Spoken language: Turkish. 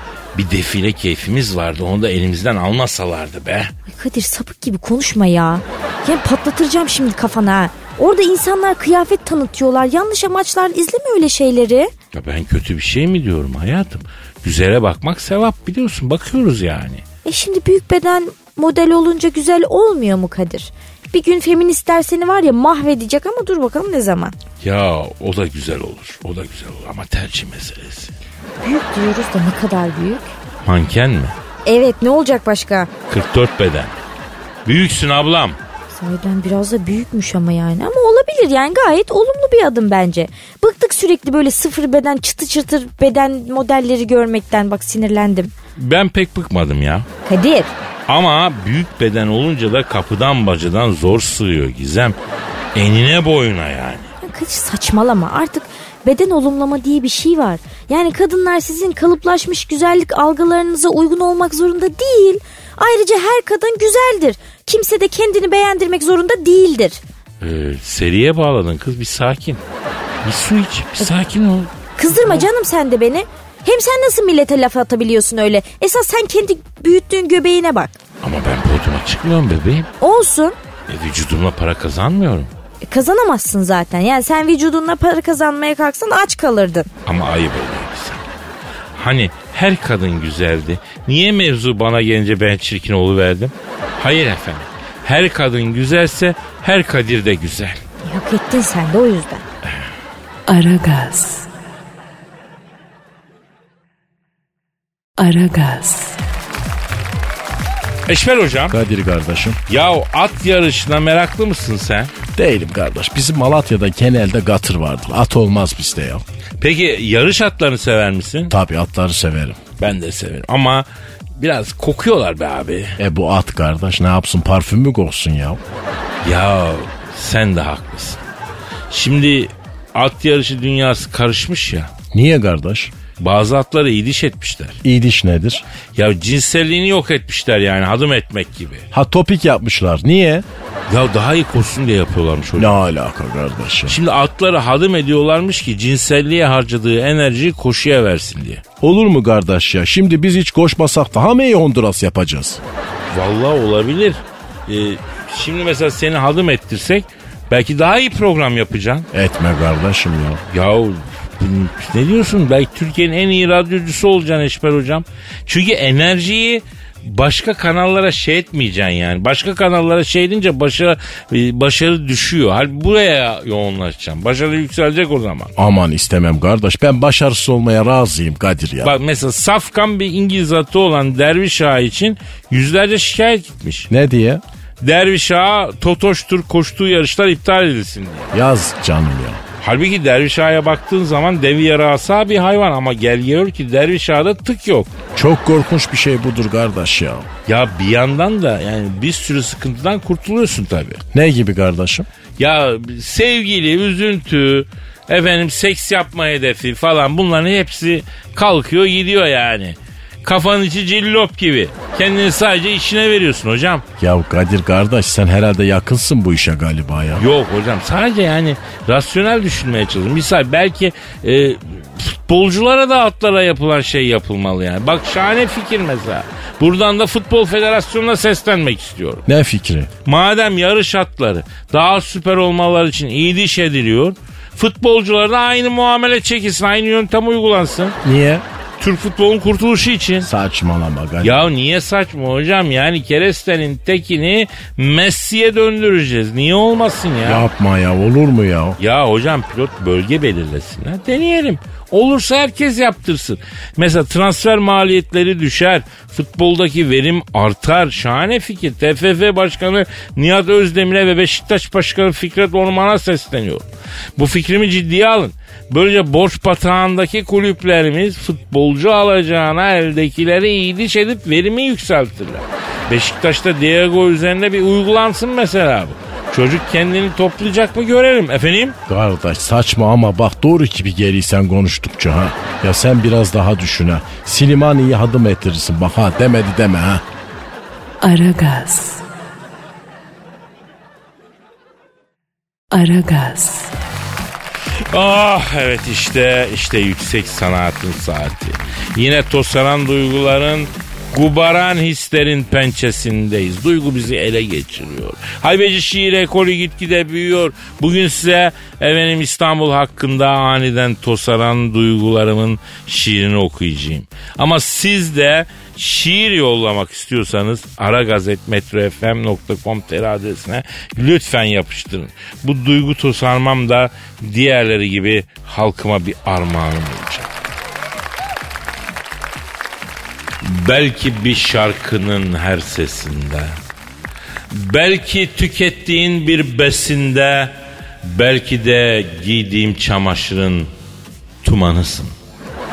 Bir defile keyfimiz vardı onu da elimizden almasalardı be. Ay Kadir sapık gibi konuşma ya. Ya patlatıracağım şimdi kafana. ha. Orada insanlar kıyafet tanıtıyorlar. Yanlış amaçlar izleme öyle şeyleri. Ya ben kötü bir şey mi diyorum hayatım? Güzele bakmak sevap biliyorsun bakıyoruz yani. E şimdi büyük beden model olunca güzel olmuyor mu Kadir? Bir gün feministler seni var ya mahvedecek ama dur bakalım ne zaman. Ya o da güzel olur. O da güzel olur ama tercih meselesi. Büyük diyoruz da ne kadar büyük. Manken mi? Evet ne olacak başka? 44 beden. Büyüksün ablam. Sahiden biraz da büyükmüş ama yani. Ama olabilir yani gayet olumlu bir adım bence. Bıktık sürekli böyle sıfır beden çıtı çıtır beden modelleri görmekten bak sinirlendim. Ben pek bıkmadım ya. Kadir Ama büyük beden olunca da kapıdan bacadan zor sığıyor Gizem. Enine boyuna yani. Ya Kadir saçmalama artık beden olumlama diye bir şey var. Yani kadınlar sizin kalıplaşmış güzellik algılarınıza uygun olmak zorunda değil. Ayrıca her kadın güzeldir. Kimse de kendini beğendirmek zorunda değildir. Ee, seriye bağladın kız bir sakin. Bir su iç bir sakin ol. Kızdırma canım sen de beni. Hem sen nasıl millete laf atabiliyorsun öyle? Esas sen kendi büyüttüğün göbeğine bak. Ama ben podyuma çıkmıyorum bebeğim. Olsun. E, vücudumla para kazanmıyorum. E, Kazanamazsın zaten. Yani sen vücudunla para kazanmaya kalksan aç kalırdın. Ama ayıp oluyor Gizem. Hani her kadın güzeldi. Niye mevzu bana gelince ben çirkin oluverdim? Hayır efendim. Her kadın güzelse her Kadir de güzel. E, Hak ettin sen de o yüzden. Aragaz. Aragaz. Eşber hocam. Kadir kardeşim. Ya at yarışına meraklı mısın sen? Değilim kardeş. Bizim Malatya'da genelde gatır vardır. At olmaz bizde ya. Peki yarış atlarını sever misin? Tabii atları severim. Ben de severim ama biraz kokuyorlar be abi. E bu at kardeş ne yapsın parfüm mü koksun ya? Ya sen de haklısın. Şimdi at yarışı dünyası karışmış ya. Niye kardeş? Bazı atları idiş etmişler. İyi diş nedir? Ya cinselliğini yok etmişler yani hadım etmek gibi. Ha topik yapmışlar. Niye? Ya daha iyi koşsun diye yapıyorlarmış Ne hocam. alaka kardeşim? Şimdi atları hadım ediyorlarmış ki cinselliğe harcadığı enerjiyi koşuya versin diye. Olur mu kardeş ya? Şimdi biz hiç koşmasak daha mı iyi Honduras yapacağız? Vallahi olabilir. Ee, şimdi mesela seni hadım ettirsek belki daha iyi program yapacaksın. Etme kardeşim ya. Yahu bu- ne diyorsun? Belki Türkiye'nin en iyi radyocusu olacaksın Eşber Hocam. Çünkü enerjiyi başka kanallara şey etmeyeceksin yani. Başka kanallara şey edince başarı, e, başarı düşüyor. Halbuki buraya yoğunlaşacaksın. Başarı yükselecek o zaman. Aman istemem kardeş. Ben başarısız olmaya razıyım Kadir ya. Bak mesela safkan bir İngiliz atı olan Derviş Ağa için yüzlerce şikayet gitmiş. Ne diye? Derviş Ağa Totoş'tur koştuğu yarışlar iptal edilsin diye. Yaz canım ya. Halbuki derviş ağaya baktığın zaman devi yarasa bir hayvan ama gel gör ki derviş ağada tık yok. Çok korkunç bir şey budur kardeş ya. Ya bir yandan da yani bir sürü sıkıntıdan kurtuluyorsun tabii. Ne gibi kardeşim? Ya sevgili, üzüntü, efendim seks yapma hedefi falan bunların hepsi kalkıyor gidiyor yani. Kafanın içi cillop gibi. Kendini sadece işine veriyorsun hocam. Ya Kadir kardeş sen herhalde yakınsın bu işe galiba ya. Yok hocam sadece yani rasyonel düşünmeye çalışın. Misal belki e, futbolculara da atlara yapılan şey yapılmalı yani. Bak şahane fikir mesela. Buradan da Futbol Federasyonu'na seslenmek istiyorum. Ne fikri? Madem yarış atları daha süper olmaları için iyi diş ediliyor. Futbolculara da aynı muamele çekilsin, aynı yöntem uygulansın. Niye? Türk futbolun kurtuluşu için. Saçmalama gari. Ya niye saçma hocam yani kerestenin tekini Messi'ye döndüreceğiz. Niye olmasın ya? Ya, Yapma ya olur mu ya? hocam pilot bölge belirlesin. Ha, deneyelim. Olursa herkes yaptırsın. Mesela transfer maliyetleri düşer. Futboldaki verim artar. Şahane fikir. TFF Başkanı Nihat Özdemir'e ve Beşiktaş Başkanı Fikret Orman'a sesleniyorum. Bu fikrimi ciddiye alın. Böylece borç batağındaki kulüplerimiz futbolcu alacağına eldekileri iyiliş edip verimi yükseltirler. Beşiktaş'ta Diego üzerinde bir uygulansın mesela bu. Çocuk kendini toplayacak mı görelim efendim. Kardeş saçma ama bak doğru gibi geliysen konuştukça ha. Ya sen biraz daha düşün ha. Silimani'yi hadım ettirirsin bak ha demedi deme ha. Aragaz. Aragaz. Ah evet işte işte yüksek sanatın saati. Yine tosaran duyguların gubaran hislerin pençesindeyiz. Duygu bizi ele geçiriyor. Haybeci şiir ekolü gitgide büyüyor. Bugün size efendim İstanbul hakkında aniden tosaran duygularımın şiirini okuyacağım. Ama siz de şiir yollamak istiyorsanız aragazetmetrofm.com.tr adresine lütfen yapıştırın. Bu duygu tosarmam da diğerleri gibi halkıma bir armağanım olacak. Belki bir şarkının her sesinde Belki tükettiğin bir besinde Belki de giydiğim çamaşırın tumanısın